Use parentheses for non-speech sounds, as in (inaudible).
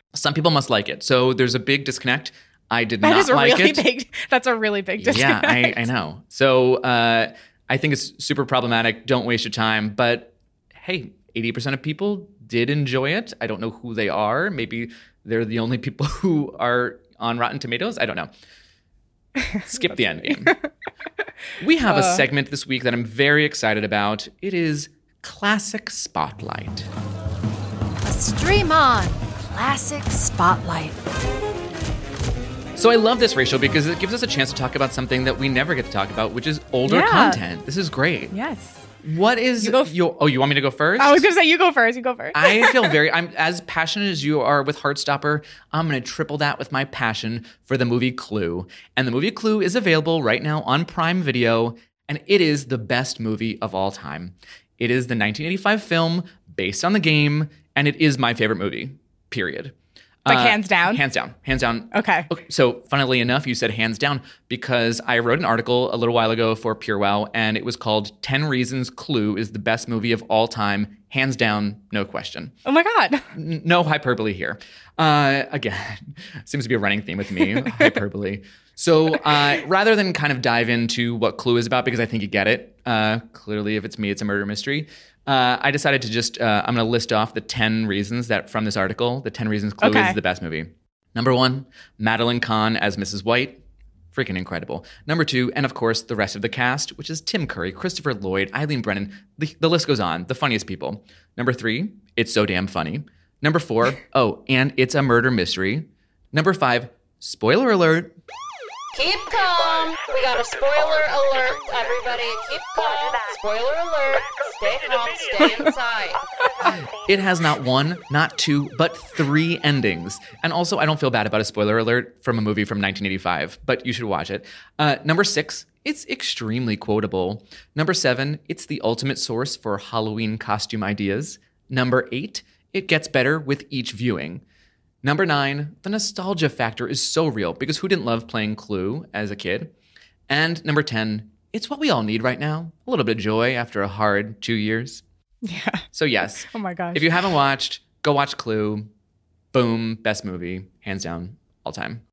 some people must like it. So there's a big disconnect. I did that not is a like really it. Big, that's a really big disconnect. Yeah, I, I know. So uh, I think it's super problematic. Don't waste your time. But hey, 80% of people did enjoy it. I don't know who they are. Maybe they're the only people (laughs) who are on Rotten Tomatoes. I don't know. Skip the end game. (laughs) we have uh, a segment this week that I'm very excited about. It is Classic Spotlight. A stream on Classic Spotlight. So I love this, Rachel because it gives us a chance to talk about something that we never get to talk about, which is older yeah. content. This is great. Yes. What is you f- your? Oh, you want me to go first? I was going to say you go first. You go first. I feel (laughs) very. I'm as passionate as you are with Heartstopper. I'm going to triple that with my passion for the movie Clue, and the movie Clue is available right now on Prime Video, and it is the best movie of all time. It is the 1985 film based on the game, and it is my favorite movie. Period. Like uh, hands down? Hands down. Hands down. Okay. okay. So, funnily enough, you said hands down because I wrote an article a little while ago for PureWow and it was called 10 Reasons Clue is the best movie of all time. Hands down, no question. Oh my God. N- no hyperbole here. Uh, again, (laughs) seems to be a running theme with me (laughs) hyperbole. So, uh, rather than kind of dive into what Clue is about, because I think you get it, uh, clearly, if it's me, it's a murder mystery. Uh, I decided to just uh, I'm going to list off the ten reasons that from this article, the ten reasons Clue okay. is the best movie. Number one, Madeline Kahn as Mrs. White, freaking incredible. Number two, and of course the rest of the cast, which is Tim Curry, Christopher Lloyd, Eileen Brennan. The, the list goes on. The funniest people. Number three, it's so damn funny. Number four, (laughs) oh, and it's a murder mystery. Number five, spoiler alert. Keep calm. We got a spoiler alert, everybody. Keep calm. Spoiler alert. Stay calm. Stay inside. it has not one, not two, but three endings. And also, I don't feel bad about a spoiler alert from a movie from 1985, but you should watch it. Uh, number six, it's extremely quotable. Number seven, it's the ultimate source for Halloween costume ideas. Number eight, it gets better with each viewing. Number nine, the nostalgia factor is so real because who didn't love playing Clue as a kid? And number 10, it's what we all need right now a little bit of joy after a hard two years. Yeah. So, yes. oh my gosh. If you haven't watched, go watch Clue. Boom, best movie, hands down, all time.